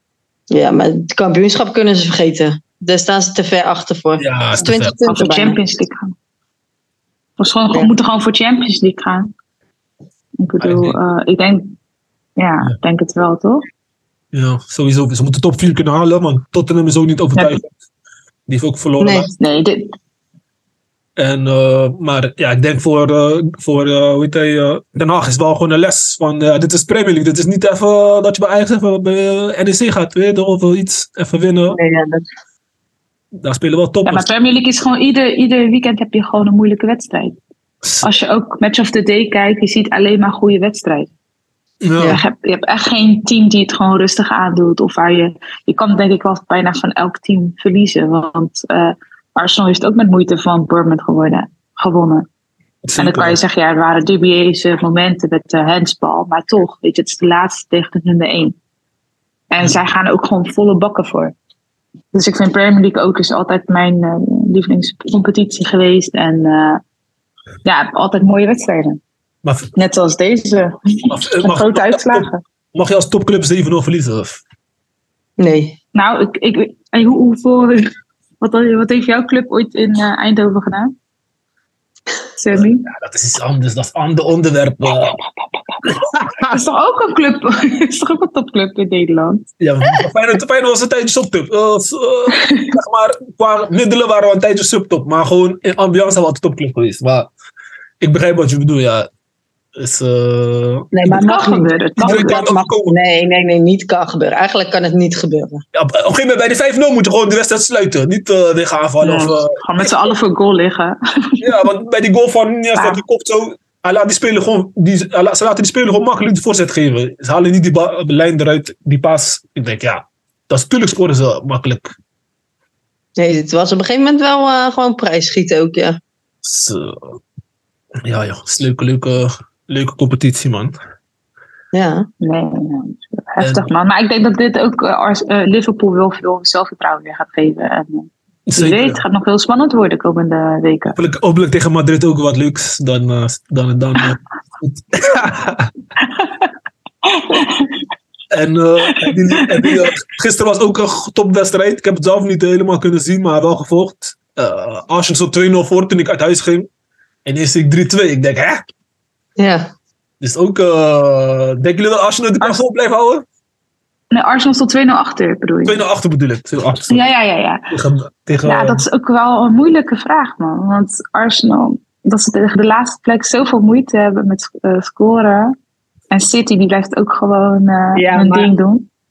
Ja, maar het kampioenschap kunnen ze vergeten. Daar staan ze te ver achter voor. Ja, Het is is te 20 vet. Of punten voor bijna. Champions League gaan. We gewoon, Ja. moeten gewoon voor Champions League gaan. Ik bedoel, eh, ik denk, ja, ik denk het wel, toch? ja, sowieso. Ze moeten top 4 kunnen halen, want Tottenham is ook niet overtuigend. Die heeft ook verloren. Nee. laatst. Nee, dit, En, eh, maar ja, ik denk voor, eh, voor eh, hoe heet hij, eh, Den Haag is wel gewoon een les. Van, eh, dit is Premier League. Dit is niet even eh, dat je bij Ajax even bij eh, NEC gaat winnen of wel iets. Even winnen. Nee, ja, dat- Daar spelen wel ja, maar toppers. Premier League is gewoon ieder, ieder weekend heb je gewoon een moeilijke wedstrijd. Als je ook Match of the Day kijkt, je ziet alleen maar goede wedstrijden. Ja. Je, hebt, je hebt echt geen team die het gewoon rustig aandoet. Of waar je, je kan denk ik wel bijna van elk team verliezen. Want eh, Arsenal heeft ook met moeite van Bournemouth geworden, gewonnen. En dan zeker. kan je zeggen, ja, er waren dubieuze momenten met de handsbal. Maar toch, weet je, het is de laatste tegen de nummer één. En zij gaan er ook gewoon volle bakken voor. Dus ik vind Premier League ook is altijd mijn eh, lievelingscompetitie geweest. En eh, ja, altijd mooie wedstrijden. Maar, Net zoals deze. maar- Met mag- grote uitslagen. Mag je als topclub 7-0 verliezen? nee. Nou, ik, ik, hey, hoe, hoeveel, wat, wat heeft jouw club ooit in eh, Eindhoven gedaan? Sammy? Ja, dat is iets anders. Dat is een ander onderwerp. eh. Dat is toch ook een club? is toch ook een topclub in Nederland? Ja, maar Feyenoord, Feyenoord was een tijdje subtop. Eh, s- eh, zeg maar, qua middelen waren we een tijdje subtop. Maar gewoon in ambiance hadden we altijd topclub geweest. Maar ik begrijp wat je bedoelt, ja. Is, eh, Nee, maar Het mag kan niet. gebeuren, het kan Dat gebeuren. mag- nee, nee, nee, niet kan gebeuren. Eigenlijk kan het niet gebeuren. ja, op een gegeven moment bij de 5-0 moet je gewoon de wedstrijd sluiten. Niet eh, weer gaan aanvallen. Ja, Of, eh, Gewoon met z'n allen voor goal liggen. ja, want bij die goal van Nias Ja. op de kop zo. Hij laat die speler gewoon, die, hij laat- ze laten die speler gewoon makkelijk de voorzet geven. Ze halen niet die ba- lijn eruit, die paas. Ik denk, ja, dat is natuurlijk scoren ze makkelijk. Nee, het was op een gegeven moment wel eh, gewoon prijsschieten ook, ja. Zo. Ja, joh. Het is een leuke, leuke, leuke competitie, man. Ja, Nee, nee, heftig man. Maar ik denk dat dit ook eh, Ars- eh, Liverpool wel veel zelfvertrouwen weer gaat geven. En, eh, wie weet, het gaat nog heel spannend worden de komende weken. Hopelijk, hopelijk tegen Madrid ook wat leuks. Dan, eh, dan, dan eh, goed. en eh, en die- en die, eh, gisteren was ook een g- topwedstrijd. Ik heb het zelf niet helemaal kunnen zien, maar wel gevolgd. Eh Arsenal zo 2-0 voor toen ik uit huis ging. En eerst zie ik 3-2. Ik denk, hè? ja. Dus ook, eh denken jullie dat Arsenal de kans vol blijft houden? Nee, Arsenal stond 2-0 achter, bedoel 2-0 je? achter bedoel ik. 2-0 achter. Ja, ja, ja, ja. Tegen, tegen, Ja, dat is ook wel een moeilijke vraag man. Want Arsenal, dat ze tegen de laatste plek zoveel moeite hebben met eh, scoren. En City, die blijft ook gewoon eh Ja, hun maar- ding doen.